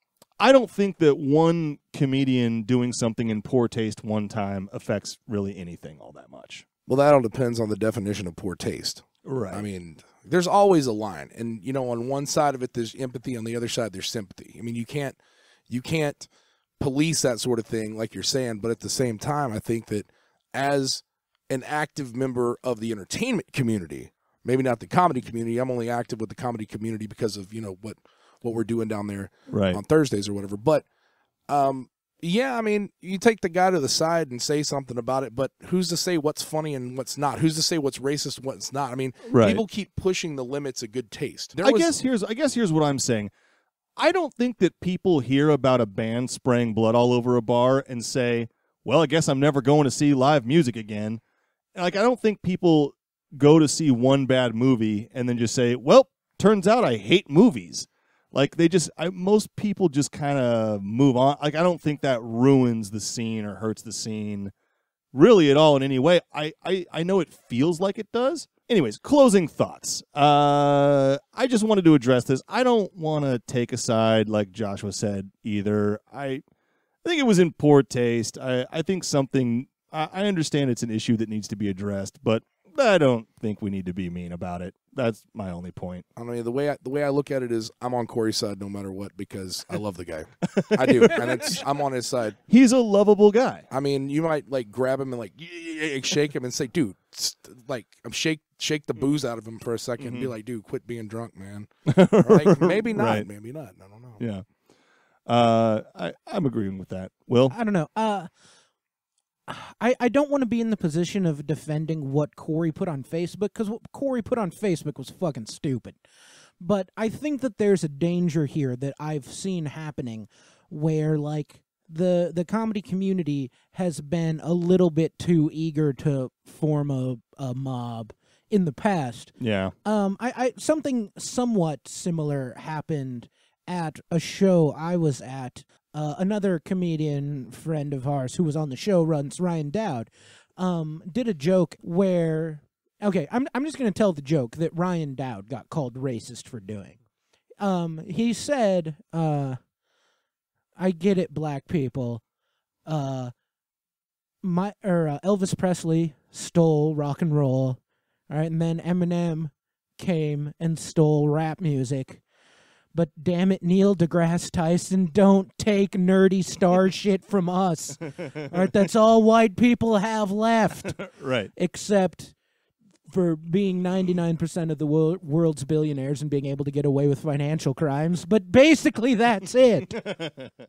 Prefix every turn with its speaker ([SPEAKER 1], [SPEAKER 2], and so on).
[SPEAKER 1] I don't think that one comedian doing something in poor taste one time affects really anything all that much.
[SPEAKER 2] Well, that all depends on the definition of poor taste.
[SPEAKER 1] Right.
[SPEAKER 2] I mean, there's always a line, and you know, on one side of it, there's empathy. On the other side, there's sympathy. I mean, you can't, you can't police that sort of thing, like you're saying. But at the same time, I think that as an active member of the entertainment community, maybe not the comedy community. I'm only active with the comedy community because of you know what what we're doing down there
[SPEAKER 1] right.
[SPEAKER 2] on Thursdays or whatever. But um, yeah, I mean, you take the guy to the side and say something about it, but who's to say what's funny and what's not? Who's to say what's racist and what's not? I mean,
[SPEAKER 1] Right.
[SPEAKER 2] people keep pushing the limits of good taste. There
[SPEAKER 1] I
[SPEAKER 2] was-
[SPEAKER 1] guess here's I guess here's what I'm saying. I don't think that people hear about a band spraying blood all over a bar and say, "Well, I guess I'm never going to see live music again." Like I don't think people go to see one bad movie and then just say, "Well, turns out I hate movies." Like they just I, most people just kind of move on. Like I don't think that ruins the scene or hurts the scene really at all in any way. I I, I know it feels like it does. Anyways, closing thoughts. Uh, I just wanted to address this. I don't want to take a side like Joshua said either. I, I think it was in poor taste. I, I think something. I, I understand it's an issue that needs to be addressed, but I don't think we need to be mean about it. That's my only point.
[SPEAKER 2] I mean, the way I, the way I look at it is, I'm on Corey's side no matter what because I love the guy. I do, and it's I'm on his side.
[SPEAKER 1] He's a lovable guy.
[SPEAKER 2] I mean, you might like grab him and like shake him and say, "Dude, like I'm shake shake the booze out of him for a 2nd and be like, dude, quit being drunk, man." Like maybe not,
[SPEAKER 1] Right.
[SPEAKER 2] maybe not. I don't know.
[SPEAKER 1] Yeah. Uh, I I'm agreeing with that. Will.
[SPEAKER 3] I don't know. Uh, I I don't want to be in the position of defending what Corey put on Facebook because what Corey put on Facebook was fucking stupid. But I think that there's a danger here that I've seen happening, where like the the comedy community has been a little bit too eager to form a, a mob in the past
[SPEAKER 1] Yeah.
[SPEAKER 3] um, I, I something somewhat similar happened at a show I was at. Uh, another comedian friend of ours who was on the show runs Ryan Dowd. Um, did a joke where okay, I'm I'm just gonna tell the joke that Ryan Dowd got called racist for doing. Um, he said, uh, "I get it, black people. Uh, my or uh, Elvis Presley stole rock and roll." All right, and then Eminem came and stole rap music. But damn it, Neil deGrasse Tyson, don't take nerdy star shit from us. All right, that's all white people have left,
[SPEAKER 1] Right.
[SPEAKER 3] except for being 99% of the wor- world's billionaires and being able to get away with financial crimes. But basically, that's it